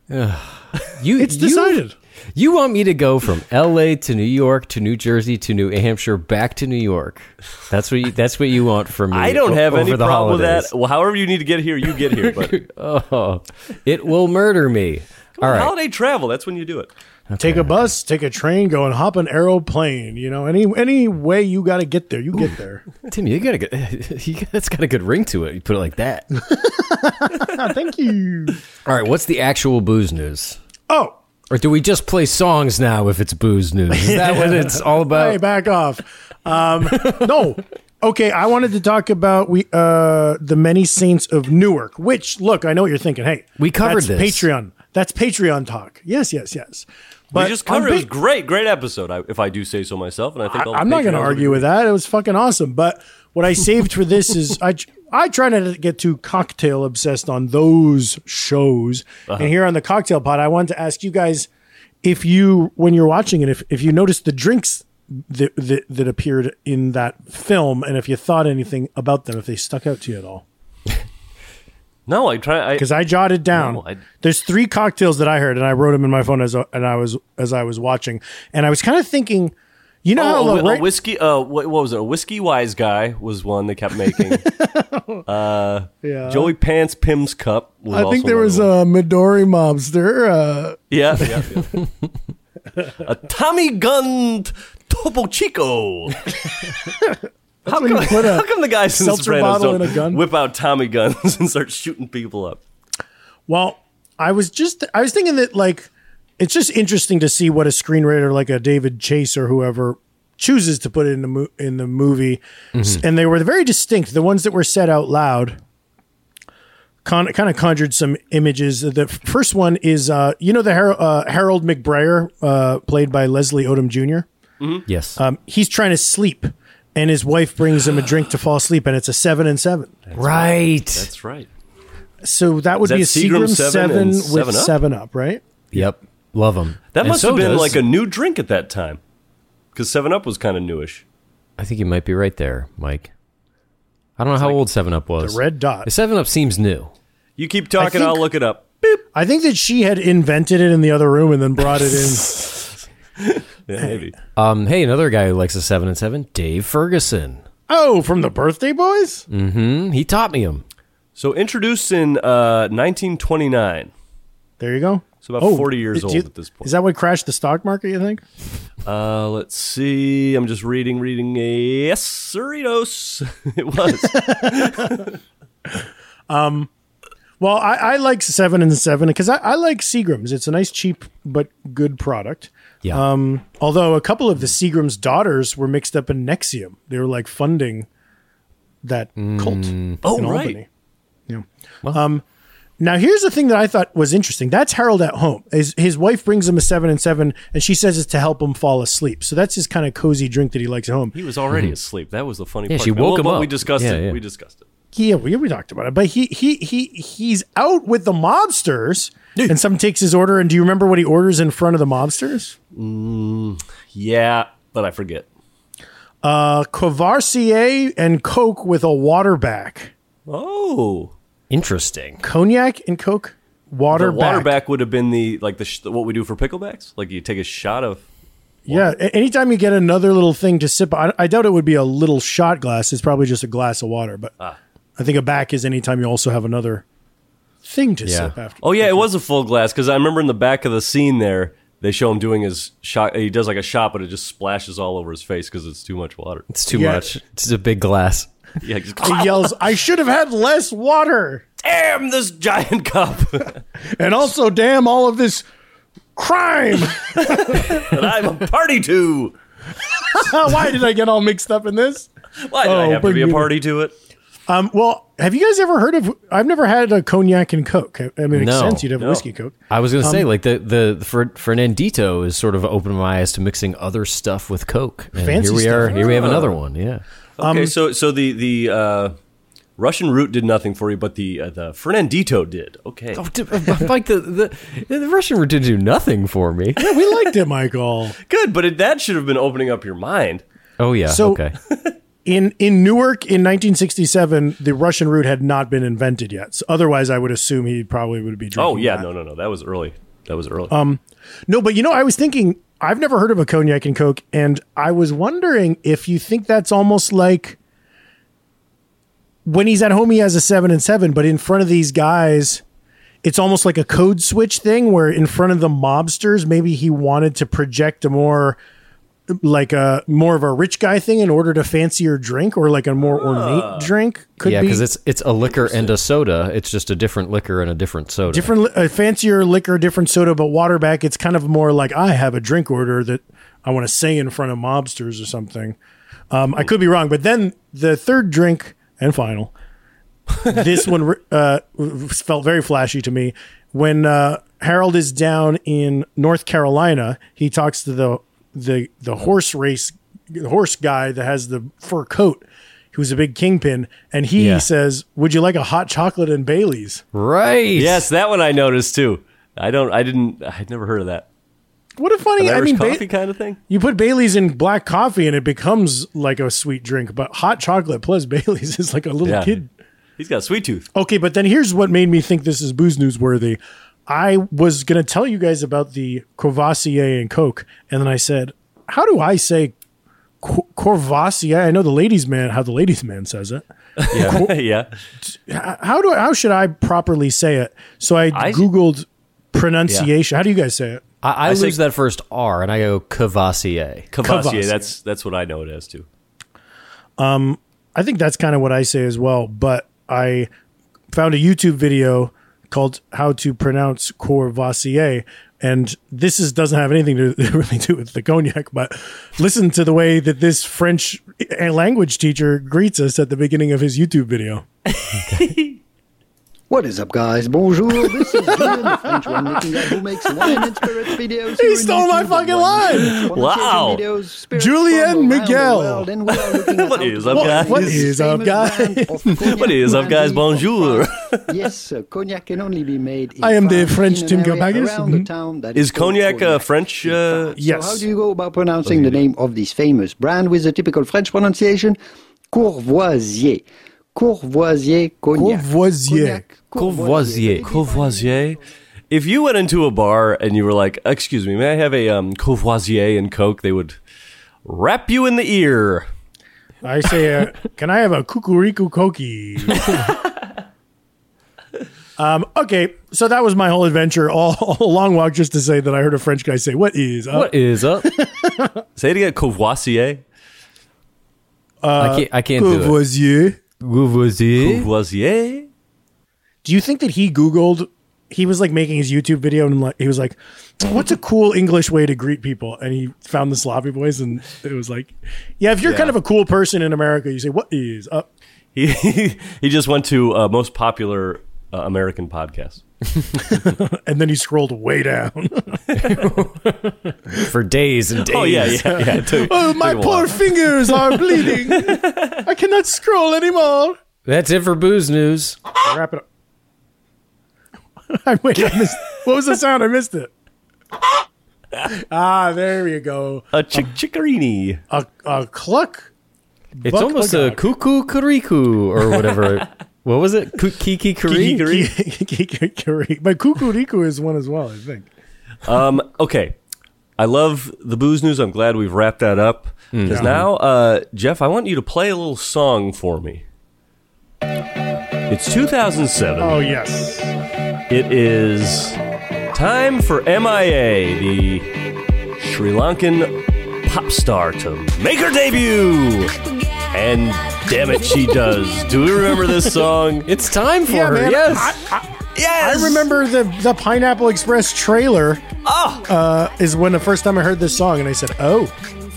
You, It's decided. You, want me to go from L.A. to New York to New Jersey to New Hampshire back to New York? That's what you, that's what you want from me. I don't o- have any over the problem holidays. with that. Well, however you need to get here, you get here. But Oh, it will murder me. All right. holiday travel—that's when you do it. Take a bus, take a train, go and hop an aeroplane. You know, any any way you got to get there, you get there. Tim, you got a good, you got, that's got a good ring to it. You put it like that. Ah, thank you. All right, what's the actual booze news? Oh, Or do we just play songs now if it's booze news? Is that what it's all hey, about? back off. Um, no. Okay, I wanted to talk about we uh the many saints of Newark, which look, I know what you're thinking. Hey, We covered that's this. Patreon. That's Patreon talk. Yes, yes, yes. But we just covered it. on It was Pat- great, great episode. I, if I do say so myself, and I think I, am not going to argue with that. It was fucking awesome. But what I saved for this is I tr- I try not to get too cocktail obsessed on those shows. Uh-huh. And here on the cocktail pod, I wanted to ask you guys if you when you're watching it, if if you noticed the drinks that that, that appeared in that film, and if you thought anything about them, if they stuck out to you at all. No, I try. I, Because I jotted down. No, I- There's three cocktails that I heard, and I wrote them in my phone as and I was as I was watching, and I was kind of thinking, you know how oh, like, a, right- a whiskey. Uh, what, what was it? A whiskey wise guy was one they kept making. Uh, yeah. Joey Pants Pim's cup. Was I also think there one of was them. a Midori mobster. Uh, yeah, yeah, yeah. a Tommy Gun t- Topo Chico. How when you come, put a how come the guys in the seltzer Sopranos bottle don't in a gun? whip out Tommy guns and start shooting people up? well, I was just I was thinking that like it's just interesting to see what a screenwriter like a David Chase or whoever chooses to put in the mo- in the movie, S- and they were very distinct. The ones that were said out loud. Con- kind of conjured some images. The first one is, uh, you know, the Har- uh, Harold McBrayer, uh, played by Leslie Odom Jr. Yes. Um, he's trying to sleep, and his wife brings him a drink to fall asleep, and it's a seven and seven. right. That's right. So that would Is be a that Seagram Seagram seven seven, and with seven seven up? up? right? Yep. Love them. That must have been like a new drink at that time, because Seven Up was kind of newish. I think you might be right there, Mike. I don't know how old Seven Up was. The red dot. The Seven Up seems new. You keep talking, think- I'll look it up. I think that she had invented it in the other room and then brought it in. Yeah, maybe. Um, hey, another guy who likes a seven and seven, Dave Ferguson. oh, from the Birthday Boys. Hmm, He taught me him. So introduced in uh, 1929. There you go. Oh, So about 40 years do old you- at this point. Is that what crashed the stock market? You think? Uh, let's see. I'm just reading, reading. Yes, Cerritos. it was. Well, I, I like seven and seven because I, I like Seagrams. It's a nice, cheap but good product. Yeah. Um, Although a couple of the Seagram's daughters were mixed up in Nexium, they were like funding that cult. Oh, in right. Albany. Yeah. um, now here's the thing that I thought was interesting. That's Harold at home. His, his wife brings him a seven and seven, and she says it's to help him fall asleep. So that's his kind of cozy drink that he likes at home. he was already asleep. That was the funny Yeah, part. she about it. woke Well, him but up. We discussed Yeah, it. yeah. We discussed it. Yeah, we, we talked about it, but he he he he's out with the mobsters, and some takes his order. And do you remember what he orders in front of the mobsters? Yeah, but I forget. A Courvoisier and Coke with a water back. Oh, Interesting. cognac and coke water the water back. back would have been the like the sh- what we do for picklebacks. Like you take a shot of. yeah a- anytime you get another little thing to sip I, I doubt it would be a little shot glass it's probably just a glass of water but Ah. i think a back is anytime you also have another thing to Yeah. sip after Oh yeah, it was a full glass because I remember in the back of the scene there they show him doing his shot. He does like a shot, but it just splashes all over his face because it's too much water. It's too Yeah. much. It's a big glass. Yeah, just, he yells i should have had less water damn this giant cup that and also damn all of this crime I'm a party to. why did i get all mixed up in this Why did I Oh, have to bring be a me- party to it? um, well have you guys ever heard of i've never had a cognac and coke i, I mean it makes No, sense you'd have no. whiskey coke I was going to say, Um, like, the, the, the Fer- Fernandito is sort of opened my eyes to mixing other stuff with Coke. And Fancy here we stuff. Ah. are. Here we have another one. Yeah. Um, Okay, so so the the uh, Russian root did nothing for you, but the uh, the Fernandito did. Okay, Oh. uh, like, the, the, the Russian root didn't do nothing for me. yeah, we liked it michael good, but it, that should have been opening up your mind. Oh yeah. So- okay. In in Newark in 1967, the Russian route had not been invented yet. So otherwise, I would assume he probably would be drinking. Oh yeah, that. Um, no, no, no. That was early. That was early. No, but you know, I was thinking I've never heard of a cognac and coke, and I was wondering if you think that's almost like when he's at home, he has a seven and seven, but in front of these guys, it's almost like a code switch thing where in front of the mobsters, maybe he wanted to project a more like a more of a rich guy thing in order to fancier drink or like a more ornate drink could yeah, be because it's it's a liquor and a soda. It's just a different liquor and a different soda. different li- uh, fancier liquor different soda but water back it's kind of more like i have a drink order that i want to say in front of mobsters or something um, i could be wrong but then the third drink and final this one uh, felt very flashy to me when uh, harold is down in north carolina he talks to the the the horse race the horse guy that has the fur coat who's a big kingpin and he Yeah. says would you like a hot chocolate and baileys Right. yes, that one I noticed too. I don't. I didn't. I'd never heard of that. What a funny! I Irish mean, coffee ba- kind of thing. you put Bailey's in black coffee and it becomes like a sweet drink, but hot chocolate plus Bailey's is like a little Yeah. kid. He's got a sweet tooth. Okay, but then here's what made me think this is booze newsworthy. I was gonna tell you guys about the Courvoisier and Coke, and then I said, "How do I say Cour- Courvoisier?" I know the ladies' man how the ladies' man says it. Oh, Yeah, yeah. How do I, how should I properly say it? So I, I- googled pronunciation. How do you guys say it? I, I, I lose say- that first R and I go Cavassier. Cavassier. Cavassier. That's that's what I know it as too. I think that's kind of what I say as well. But I found a YouTube video called "How to Pronounce Courvoisier," and this is doesn't have anything to really do with the cognac. But listen to the way that this French eh, language teacher greets us at the beginning of his YouTube video. What is up, guys? Bonjour. This is Julian, the French winemaking guy who makes wine and spirits videos. He here on stole my YouTube. fucking Wine line! and spirits, Wow. videos, spirits Julian from around the Miguel. world, and we are looking at What how is to up, make guys? What this is up, famous brand guys? of cognac What is up, guys? brandy from Bonjour. France. yes, uh, cognac can only be made. In I am the France, French in an Tim area Gabbagas. around the Mhm. town that Is called cognac uh, French? Uh, Yes. So how do you go about pronouncing the name of this famous brand with the typical French pronunciation? Courvoisier. Courvoisier cognac. Courvoisier. Cognac, Courvoisier. Courvoisier. If you went into a bar and you were like, "Excuse me, may I have a um, Courvoisier and Coke?" They would wrap you in the ear. I say, uh, "Can I have a kukuriku koki?" um, okay, so that was my whole adventure, all, all a long walk, just to say that I heard a French guy say, "What is up?" What is up? Say it again, Courvoisier. Uh, I can't. I can't do it. Courvoisier. Courvoisier. Courvoisier. Do you think that he Googled? He was like making his YouTube video, and like he was like, "What's a cool English way to greet people?" And he found the sloppy boys, and it was like, "Yeah, if you're kind of a cool person in America, you say what is up." He he just went to uh, most popular uh, American podcast. And then he scrolled way down. for days and days. Oh yeah, yeah, yeah. It took- oh, took my a while. poor fingers are bleeding. I cannot scroll anymore. That's it for booze news. Wrap it up. I wait. I missed. What was the sound? I missed it. Ah, there you go. a chick chicorini. A, a cluck. It's Buck almost a Lookout. cuckoo kuriku or whatever. what was it? Ku- Kiki kiri. Kikikiri. But Kukuriku is one as well, I think. Um, okay. I love the booze news. I'm glad we've wrapped that up. Mm. Because now, uh, Jeff, I want you to play a little song for me. It's 2007. Oh yes. It is time for MIA, the Sri Lankan pop star to make her debut. And damn it, she does. Do we remember this song? It's time for her. man, yes. Yes! I remember the the Pineapple Express trailer. Uh, is when the first time I heard this song, and I said, "Oh,